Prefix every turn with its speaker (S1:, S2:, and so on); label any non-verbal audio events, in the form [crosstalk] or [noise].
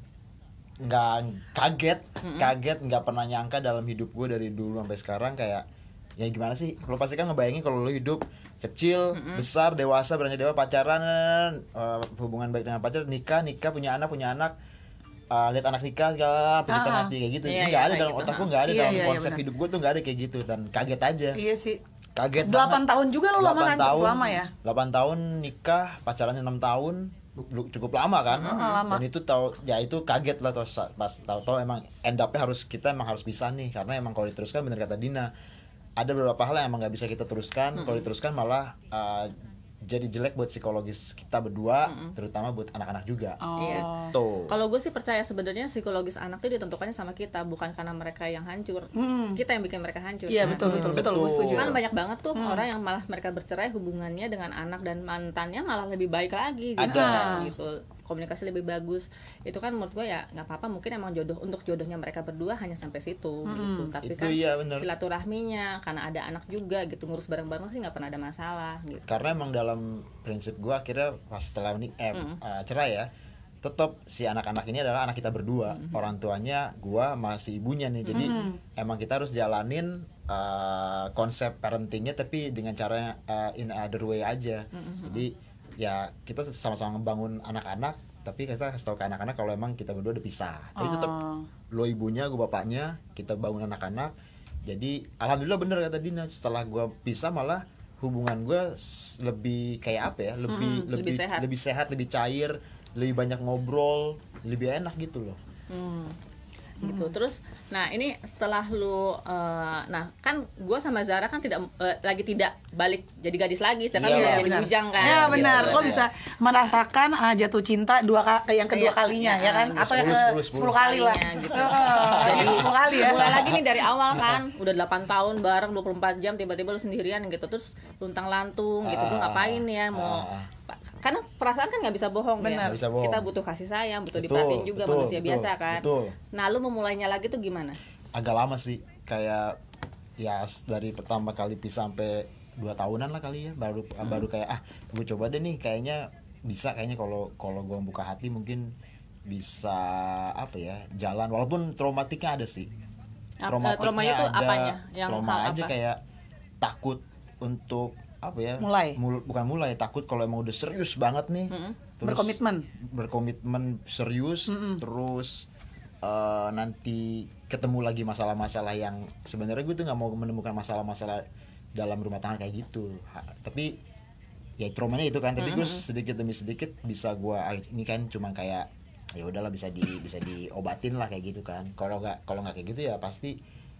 S1: nggak kaget, kaget nggak pernah nyangka dalam hidup gue dari dulu sampai sekarang kayak ya gimana sih? Lo pasti kan ngebayangin kalau lo hidup kecil, besar, dewasa, beranjak dewa, pacaran, eh, hubungan baik dengan pacar, nikah, nikah, punya anak, punya anak, eh, lihat anak nikah segala pecinta
S2: Ah,
S1: mati kayak gitu.
S3: Iya,
S1: Ini
S3: iya,
S1: nggak ada
S3: kayak
S1: dalam
S3: gitu,
S1: otak gue
S3: ha.
S1: nggak ada
S2: Iya,
S1: dalam
S2: iya, iya,
S1: konsep
S2: benar.
S1: hidup gue tuh nggak ada kayak gitu dan kaget aja.
S2: Iya sih.
S1: Kaget.
S2: 8 tahun juga lo lama
S1: Delapan
S2: kan? Cukup lama ya?
S1: 8 tahun nikah, pacarannya 6 tahun, lu- cukup lama kan? Dan itu tahu ya itu kaget lah tau, pas tahu-tahu emang end up-nya harus kita emang harus pisah nih karena emang kalau diteruskan bener kata Dina ada beberapa hal yang emang nggak bisa kita teruskan kalau diteruskan malah uh, jadi jelek buat psikologis kita berdua terutama buat anak-anak juga
S2: Oh.
S3: Iya.
S1: tuh
S3: Kalau gue sih percaya sebenarnya psikologis anak itu ditentukannya sama kita, bukan karena mereka yang hancur. Kita yang bikin mereka hancur. kan?
S2: Iya, betul betul betul gue
S1: Betul.
S2: setuju.
S3: Kan banyak banget tuh orang yang malah mereka bercerai hubungannya dengan anak dan mantannya malah lebih baik lagi gitu.
S1: Ada.
S3: kan, gitu. Komunikasi lebih bagus. Itu kan menurut gue ya nggak apa-apa mungkin emang jodoh untuk jodohnya mereka berdua hanya sampai situ gitu. Tapi
S1: Itu
S3: kan
S1: iya, bener.
S3: silaturahminya karena ada anak juga gitu ngurus bareng-bareng sih nggak pernah ada masalah gitu.
S1: karena emang dalam prinsip gua akhirnya pas setelah ni eh, eh, cerai ya tetap si anak-anak ini adalah anak kita berdua orang tuanya gua masih ibunya nih jadi emang kita harus jalanin eh, konsep parentingnya tapi dengan cara eh, in other way aja jadi ya kita sama-sama ngebangun anak-anak tapi kita kasih tahu ke anak-anak kalau emang kita berdua udah pisah tapi tetap
S2: Oh.
S1: lo ibunya gue bapaknya kita bangun anak-anak jadi alhamdulillah bener kata Dina setelah gue pisah malah hubungan gue s- lebih kayak apa ya lebih
S3: Mm-mm, lebih
S1: lebih
S3: sehat.
S1: lebih sehat lebih cair lebih banyak ngobrol lebih enak gitu loh
S3: Hmm, gitu terus nah ini setelah lu eh, nah kan gua sama Zara kan tidak eh, lagi tidak balik jadi gadis lagi sedangkan
S1: Iya,
S3: udah
S1: iya,
S3: jadi
S2: benar.
S3: bujang kan
S2: Ya
S3: Gitu.
S2: benar, lo
S3: Nah,
S2: bisa merasakan ah, jatuh cinta dua ka- yang kedua
S3: Iya,
S2: kalinya
S3: iya.
S2: ya kan, atau yang ke
S1: 10, 10,
S2: 10 kali lah.
S3: kalinya gitu.
S2: Heeh,
S1: [laughs]
S3: Jadi,
S2: sepuluh kali ya.
S3: mulai lagi nih dari awal kan udah 8 tahun bareng 24 jam tiba-tiba lu sendirian gitu terus luntang lantung gitu gue
S1: Ah,
S3: ngapain ya mau
S1: ah.
S3: karena perasaan kan nggak bisa bohong
S2: Benar.
S3: ya
S1: Nggak bisa bohong.
S3: kita butuh kasih sayang butuh
S1: Betul,
S3: diperhatiin juga
S1: betul,
S3: manusia
S1: betul,
S3: biasa kan
S1: betul.
S3: nah lu memulainya lagi tuh gimana
S1: agak lama sih kayak ya s- dari pertama kali pisah sampai dua tahunan lah kali ya baru
S3: Hmm.
S1: baru kayak ah gue coba deh nih kayaknya bisa kayaknya kalau kalau gue buka hati mungkin bisa apa ya jalan walaupun traumatiknya ada sih
S3: Ap- eh,
S1: traumatiknya
S3: traumanya tuh
S1: ada
S3: apanya? Yang
S1: trauma
S3: hal
S1: aja
S3: apa?
S1: kayak takut untuk apa ya
S2: Mulai.
S1: mul- bukan mulai takut kalau emang udah serius banget nih
S3: Hmm.
S1: terus-
S2: Berkomitmen.
S1: berkomitmen serius terus eh, nanti ketemu lagi masalah-masalah yang sebenarnya gue tuh nggak mau menemukan masalah-masalah dalam rumah tangga kayak gitu Ha- tapi ya traumanya itu kan tapi gue sedikit demi sedikit bisa gue ah, ini kan cuman kayak ya udahlah bisa di bisa diobatin lah kayak gitu kan kalau nggak kalau nggak kayak gitu ya pasti